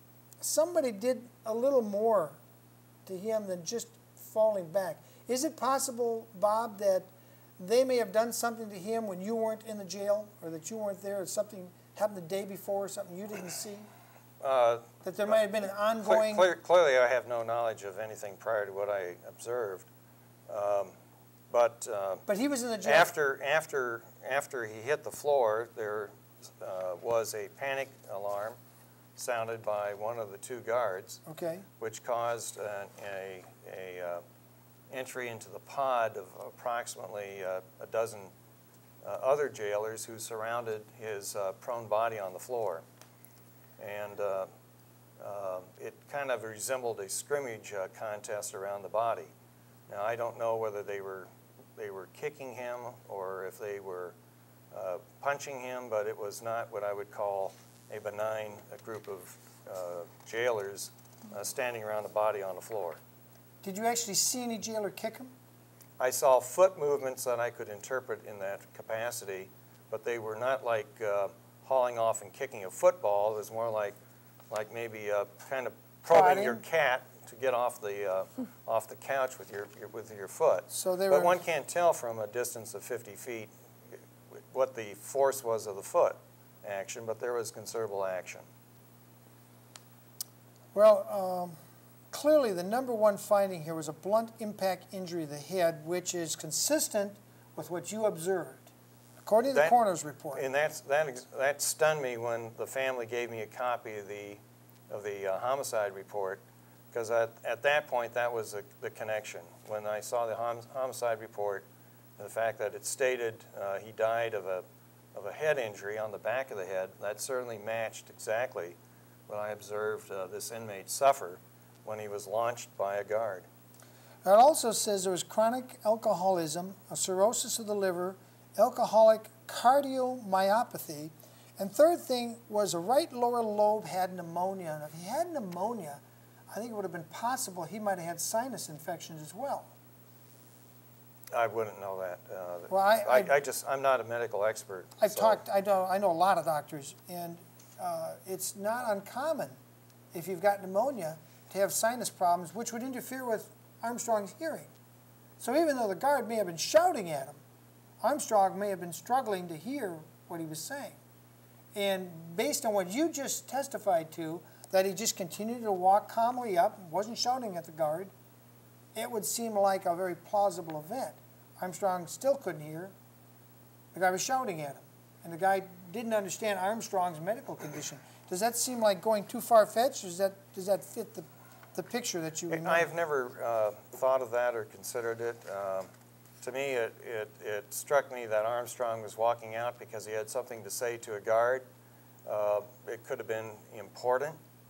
somebody did a little more to him than just falling back. Is it possible, Bob, that they may have done something to him when you weren't in the jail or that you weren't there or something happened the day before or something you didn't see? Uh, That there might have been an ongoing. clear- Clearly, I have no knowledge of anything prior to what I observed. Um, But uh, But he was in the jail. after, after, after he hit the floor, there uh, was a panic alarm sounded by one of the two guards, Okay. which caused uh, a, a uh, entry into the pod of approximately uh, a dozen uh, other jailers who surrounded his uh, prone body on the floor. And uh, uh, it kind of resembled a scrimmage uh, contest around the body. Now, I don't know whether they were, they were kicking him or if they were punching him, but it was not what I would call a benign uh, group of jailers standing around the body on the floor. Did you actually see any jailer kick him? I saw foot movements that I could interpret in that capacity, but they were not like uh, hauling off and kicking a football. It was more like, like maybe uh, kind of probing your cat to get off the uh, off the couch with your, your with your foot. So they but were- one can't tell from a distance of 50 feet what the force was of the foot action, but there was considerable action. Well, um, clearly the number one finding here was a blunt impact injury to the head, which is consistent with what you observed, according to the coroner's report. And that's, that, that stunned me when the family gave me a copy of the, of the uh, homicide report, because at, at that point, that was the, the connection. When I saw the hom- homicide report, and the fact that it stated uh, he died of a, of a head injury on the back of the head, that certainly matched exactly what I observed uh, this inmate suffer when he was launched by a guard. It also says there was chronic alcoholism, a cirrhosis of the liver, alcoholic cardiomyopathy, and third thing was a right lower lobe had pneumonia. And if he had pneumonia, I think it would have been possible he might have had sinus infections as well. I wouldn't know that. uh, Well, I- I, I- I just, I'm not a medical expert. I've so- talked, I know, I know a lot of doctors, and uh, it's not uncommon if you've got pneumonia to have sinus problems, which would interfere with Armstrong's hearing. So even though the guard may have been shouting at him, Armstrong may have been struggling to hear what he was saying. And based on what you just testified to, that he just continued to walk calmly up, wasn't shouting at the guard, it would seem like a very plausible event. Armstrong still couldn't hear. The guy was shouting at him, and the guy didn't understand Armstrong's medical condition. Does that seem like going too far fetched? Or does that does that fit the, the picture that you remember? I've never uh, thought of that or considered it. Um, to me, it, it, it struck me that Armstrong was walking out because he had something to say to a guard. Uh, it could have been important.